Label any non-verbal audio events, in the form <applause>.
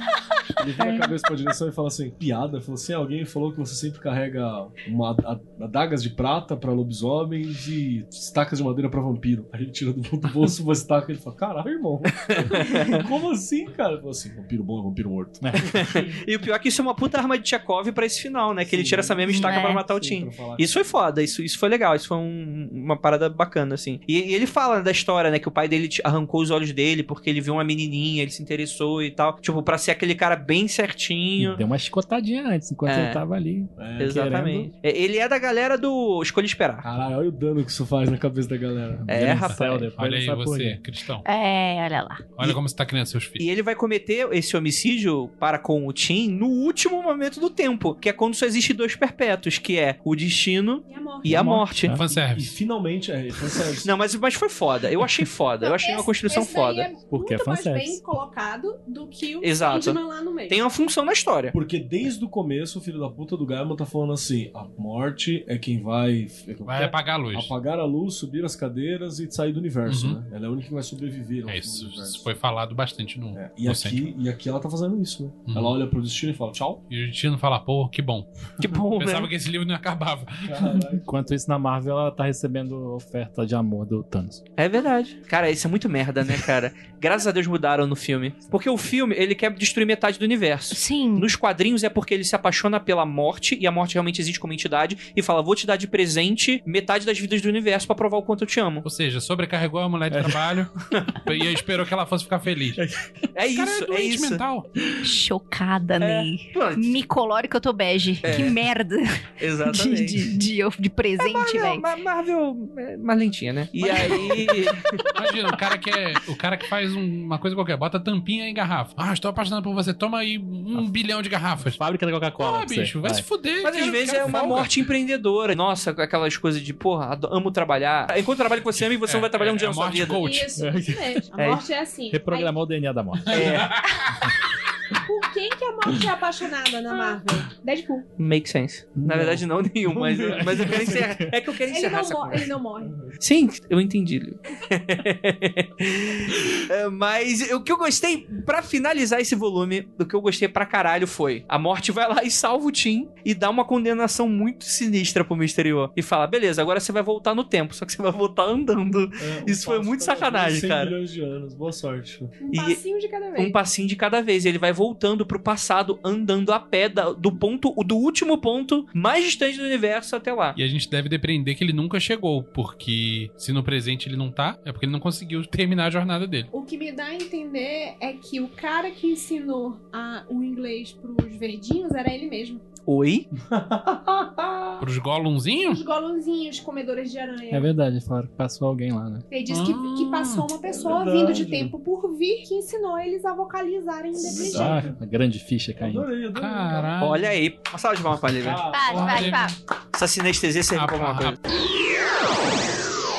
Ele vira a cabeça pra direção e fala assim: Piada? Falou assim: Alguém falou que você sempre carrega uma, a- adagas de prata pra lobisomens e estacas de madeira pra vampiro. Aí ele tira do, do bolso uma estaca e ele fala: <laughs> Caralho, irmão. Como assim, cara? Ele falou assim: Vampiro bom é vampiro morto. Né? E o pior é que isso é uma puta arma de Tchekov pra esse final, né? Que ele Sim. tira essa mesma estaca É. pra matar o Tim. Isso é foi foda, isso, isso foi legal, isso foi um- uma parada bacana, assim. E, e ele fala da história, né? Que o pai dele te- arrancou os olhos dele porque ele viu uma menininha, ele se interessou e tal. Tipo, pra ser aquele cara bem certinho. E deu uma chicotadinha antes, enquanto É. ele tava ali. É. Exatamente. É, Ele é da galera do Escolha Esperar. Caralho, olha o dano que isso faz na cabeça da galera. É, Vendo no rapaz. céu, depois Olha não aí sabe por você, quê. cristão. É, olha lá. Olha como você tá criando seus filhos. E ele vai cometer esse homicídio para com o Tim no último momento do tempo, que é quando só existe dois perpétuos, que é o destino E a morte. e a morte. né? E Fanservice. finalmente, é, fanservice. Não, mas, mas foi foda. Eu achei foda. Eu achei uma construção foda. Porque é muito mais fanservice. bem colocado do que o Exato. Sandman lá é no meio. Tem um uma função na história. Porque desde o começo, o filho da puta do Gaiman tá falando assim: a morte é quem vai. é quem Vai quer apagar a luz. apagar a luz, subir as cadeiras e sair do universo, Uhum. né? Ela é a única que vai sobreviver. ao É fim isso. do universo. Isso foi falado bastante no. É, e, no aqui, e aqui ela tá fazendo isso, né? Uhum. Ela olha pro destino e fala: tchau. E o Destino fala, pô, que bom. Que bom, Pensava né? que esse livro não acabava. Caralho. Enquanto isso, na Marvel, ela tá recebendo oferta de amor do Thanos. É verdade. Cara, isso é muito merda, né, cara? Graças a Deus mudaram no filme. Porque o filme, ele quer destruir metade do universo. Sim. Nos quadrinhos é porque ele se apaixona pela morte, e a morte realmente existe como entidade, e fala: vou te dar de presente metade das vidas do universo pra provar o quanto eu te amo. Ou seja, sobrecarregou a mulher de <laughs> trabalho e esperou que ela fosse ficar feliz. É Cara, isso, é é, doente isso. mental. É. Chocada, Ney. Mano, Me colore que eu tô bege. Que merda de, É. Exatamente. É de, de, eu- de presente, Marvel, velho. Ma- Marvel é mais lentinha, né? E aí. Imagina, o cara que, é, o cara que faz um- uma coisa qualquer, bota tampinha em garrafa. Ah, estou apaixonado por você, toma aí Ah. um bilhão de garrafas. Fábrica da Coca-Cola. Ah, pra você. bicho, vai, Vai. se fuder. Mas às quero- vezes quero é uma folga. morte empreendedora. Nossa, aquelas coisas de, porra, ado- amo trabalhar. Enquanto trabalho que você ama e você É, não vai trabalhar um é, dia é na a sua morte vida. gold. Isso, <laughs> isso mesmo. A É. morte é assim. Reprogramou o DNA da morte. <laughs> É, Aí, por quem que a morte é apaixonada Ah. na Marvel? Deadpool. make sense. Na verdade, não nenhum, mas, mas eu quero encerrar. É que eu quero Ele encerrar não, essa mor- conversa. ele não morre. Sim, eu entendi. Lio. <laughs> É, mas o que eu gostei, pra finalizar esse volume, o que eu gostei pra caralho foi: a morte vai lá e salva o Tim e dá uma condenação muito sinistra pro Misterio. E fala: beleza, agora você vai voltar no tempo, só que você vai voltar andando. <laughs> É, Isso foi passo muito cada vez, sacanagem, 100 cara. milhões de anos. Boa sorte. Um E- passinho de cada vez. Um passinho de cada vez, e ele vai voltando pro passado, andando a pé da- do ponto, do último ponto mais distante do universo até lá. E a gente deve depreender que ele nunca chegou, porque se no presente ele não tá, é porque ele não conseguiu terminar a jornada dele. O que me dá a entender é que o cara que ensinou a- o inglês pros verdinhos era ele mesmo. Oi? Pros Gollumzinhos? Os golonzinhos, comedores de aranha. É verdade, falaram que passou alguém lá, né? Ele disse que, Ah, que passou uma pessoa verdade. vindo de tempo por vir que ensinou eles a vocalizarem em Sim. DPG. Ah, a grande ficha caindo. Adorei, Hum, adorei. Caralho. Olha aí. Uma salva de palmas pra ele, velho. Ah, Vai, vai, vai. Essa sinestesia serve pra alguma coisa.